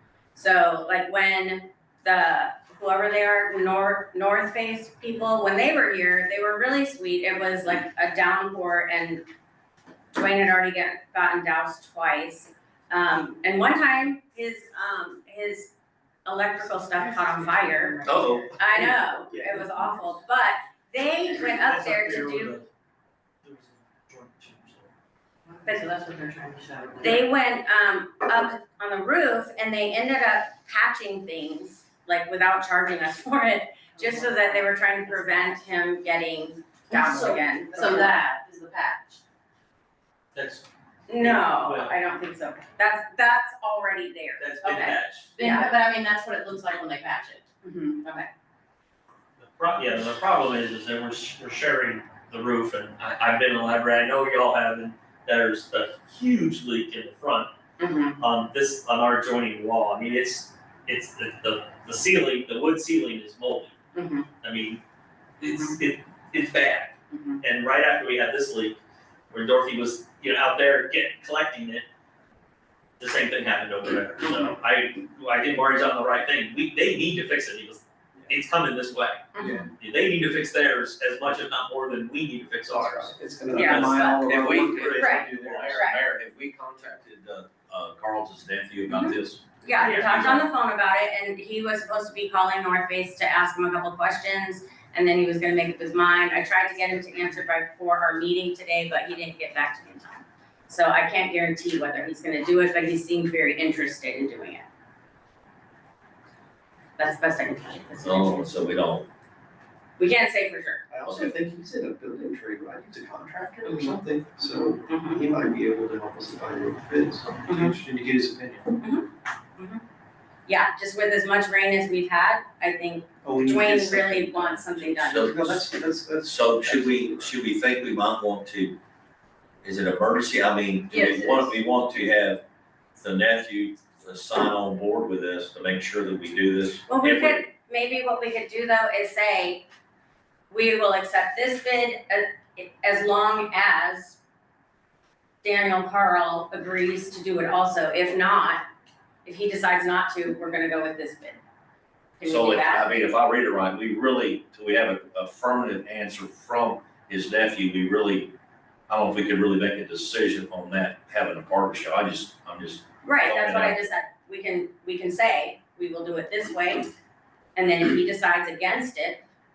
So like when the whoever they are, North North Face people, when they were here, they were really sweet. It was like a downpour and Dwayne had already get, gotten doused twice. Um, and one time, his, um, his electrical stuff caught on fire. Oh, I know, it was awful, but they went up there to do, There was a joint change there. So that's what they're trying to show. they went, um, up on the roof and they ended up patching things, like without charging us for it, just so that they were trying to prevent him getting doused So- again. So that is the patch. That's, No, I don't think so. That's, that's already there. that's been Okay. patched. Yeah. But I mean, that's what it looks like when they patch it. Mhm. The pro- yeah, the problem is, is that we're, sh- we're sharing the roof and I, I've been in the library, I know y'all have, and there's a huge leak in the front. Mhm. on this, on our joining wall, I mean, it's, it's the, the, the ceiling, the wood ceiling is moldy. Mhm. I mean, it's, it, it's bad. Mhm. And right after we had this leak, where Dorothy was, you know, out there getting, collecting it, the same thing happened over there, so I, I think Marty's on the right thing, we, they need to fix it, he was, it's coming this way. Yeah. They need to fix theirs as much, if not more, than we need to fix ours. It's gonna Yeah, undermine all of so- our If we- work that Right. do there. Mayor, Mayor, have we contacted, uh, uh, Carlton's nephew about this? Yeah, we Yeah. talked on the phone about it and he was supposed to be calling North Face to ask him a couple questions. And then he was gonna make up his mind. I tried to get him to answer by before our meeting today, but he didn't get back to me in time. So I can't guarantee whether he's gonna do it, but he seemed very interested in doing it. That's the best I can tell you. That's the So, best. so we don't, We can't say for sure. I also think he's in a building trade, right? He's a contractor or something, so Mhm. he might be able to help us find what fits. Mhm. Interesting to get his opinion. Yeah, just with as much rain as we've had, I think Oh, we need to get Dwayne some- really wants something done. So- No, that's, that's, that's. so should we, should we think we might want to, is it emergency? I mean, do Yes, we it want, is. we want to have the nephew uh, sign on board with us to make sure that we do this? Well, we If could, maybe what we could do though is say, we will accept this bid as, as long as Daniel Carl agrees to do it also. If not, if he decides not to, we're gonna go with this bid. Can So we do if, that? I mean, if I read it right, we really, till we have a affirmative answer from his nephew, we really, I don't know if we could really make a decision on that, having a partnership. I just, I'm just, Right, that's what Yeah. I just said. We can, we can say, we will do it this way. And then if he decides against it,